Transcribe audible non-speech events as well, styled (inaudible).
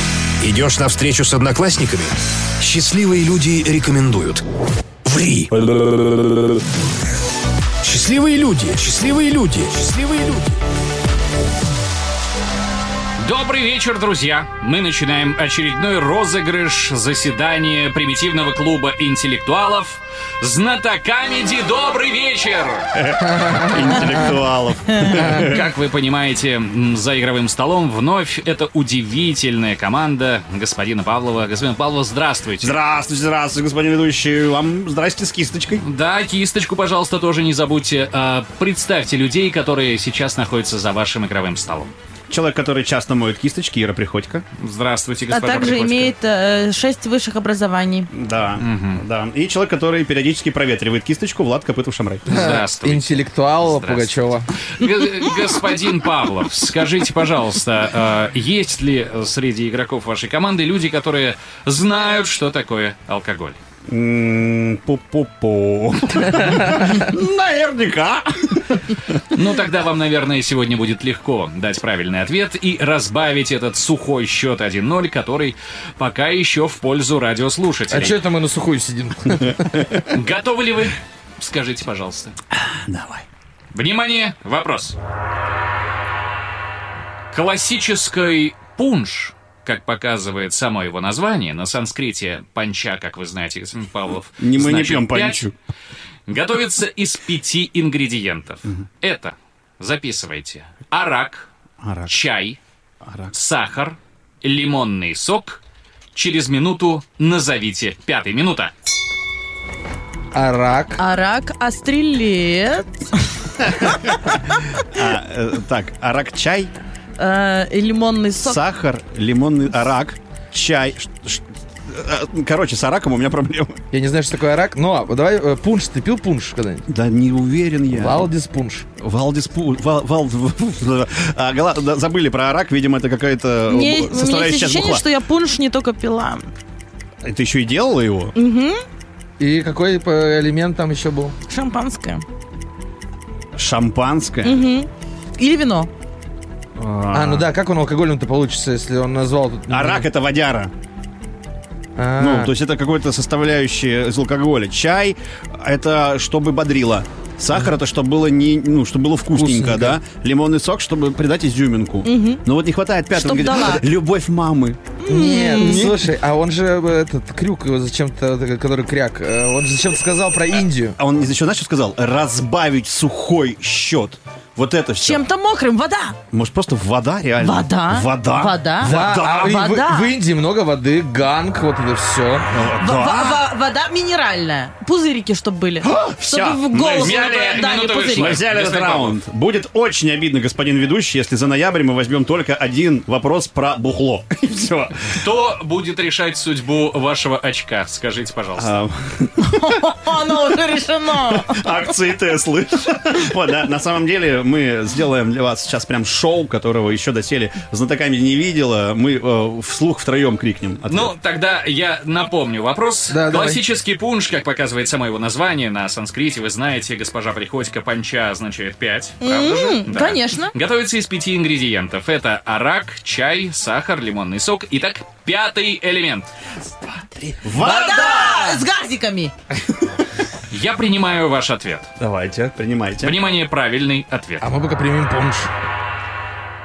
Идешь на встречу с одноклассниками? Счастливые люди рекомендуют. Ври. Счастливые люди, счастливые люди, счастливые люди. Добрый вечер, друзья! Мы начинаем очередной розыгрыш заседания примитивного клуба интеллектуалов «Знатокамеди. Добрый вечер!» интеллектуалов. Как вы понимаете, м, за игровым столом вновь это удивительная команда господина Павлова. Господин Павлов, здравствуйте. Здравствуйте, здравствуйте, господин ведущий. Вам здрасте с кисточкой. Да, кисточку, пожалуйста, тоже не забудьте. А, Представьте людей, которые сейчас находятся за вашим игровым столом. Человек, который часто моет кисточки, Ира Приходько. Здравствуйте, А господин также имеет э, шесть высших образований. Да, да. И человек, который периодически проветривает кисточку, Влад Копытов Шамрай. Здравствуйте. Интеллектуала Пугачева. А Г- Господин Павлов, скажите, пожалуйста, э, есть ли э, среди игроков вашей команды люди, которые знают, что такое алкоголь? М, Пу-пу-пу. (laughs) Наверняка. Ну, тогда вам, наверное, сегодня будет легко дать правильный ответ и разбавить этот сухой счет 1-0, который пока еще в пользу радиослушателей. А что это мы на сухую сидим? (laughs) Готовы ли вы? Скажите, пожалуйста. А, Давай. Внимание, вопрос. Классический пунш, как показывает само его название, на санскрите панча, как вы знаете, господин Павлов. Не мы не значит пьем пять, панчу. Готовится из пяти ингредиентов. Это, записывайте, арак, Арак. чай, Арак. сахар, лимонный сок. Через минуту назовите. Пятая минута. Арак. Арак, астрелет, А, э, Так, арак-чай, э, и лимонный сок. сахар, лимонный арак, чай. Ш- ш- э, Короче, с араком у меня проблемы. Я не знаю, что такое арак. Но а, давай э, пунш. Ты пил пунш когда-нибудь? Да не уверен я. Валдис пунш. Валдис Пу... Вал... Вал... (laughs) А, гала- да, Забыли про арак, видимо, это какая-то э, Мне, у меня составляющая есть сейчас ощущение, бухла. что я пунш не только пила. Ты еще и делала его? И какой э, элемент там еще был? Шампанское. Шампанское? Или вино. А, ну да, как он алкогольным-то получится, если он назвал тут... Арак это водяра. А, Ну, то есть это какой-то составляющая из алкоголя. Чай это чтобы бодрило. Сахар это чтобы было не, ну, чтобы было вкусненько, Вкусненько. да? Лимонный сок, чтобы придать изюминку. Но вот не хватает пятого. Чтоб ингредиента. дала. Любовь мамы. Нет, слушай, а он же э, этот крюк э, зачем-то, э, который кряк, э, он же зачем-то сказал про Индию. А он еще, знаешь, что сказал? Разбавить сухой счет. Вот это все. Чем-то мокрым. Вода. Может, просто вода реально? Вода. Вода. Вода. Да, а в- Вода. В, в Индии много воды, ганг, вот это все. В- в- в- Вода минеральная. Пузырики, чтобы были. А, всё, Чтобы в мы голову взяли, не дали минута пузырики. Мы вышла. взяли этот Господин раунд. Будет очень обидно, господин ведущий, если за ноябрь мы возьмем только один вопрос про бухло. (laughs) И все. Кто будет решать судьбу вашего очка? Скажите, пожалуйста. А, А, Оно уже решено. Акции Теслы. (laughs) Вот, да, на самом деле мы сделаем для вас сейчас прям шоу, которого еще доселе знатоками не видела. Мы э, вслух втроем крикнем. ответ. Ну, тогда я напомню вопрос. Да, давай. Классический пунш, как показывает само его название на санскрите, вы знаете, госпожа Приходько панча означает 5, правда же? М, Конечно. Готовится из пяти ингредиентов. Это арак, чай, сахар, лимонный сок. Итак, пятый элемент. Вода! С газиками. Я принимаю ваш ответ. Давайте, принимайте. Внимание, правильный ответ. А мы пока примем помощь.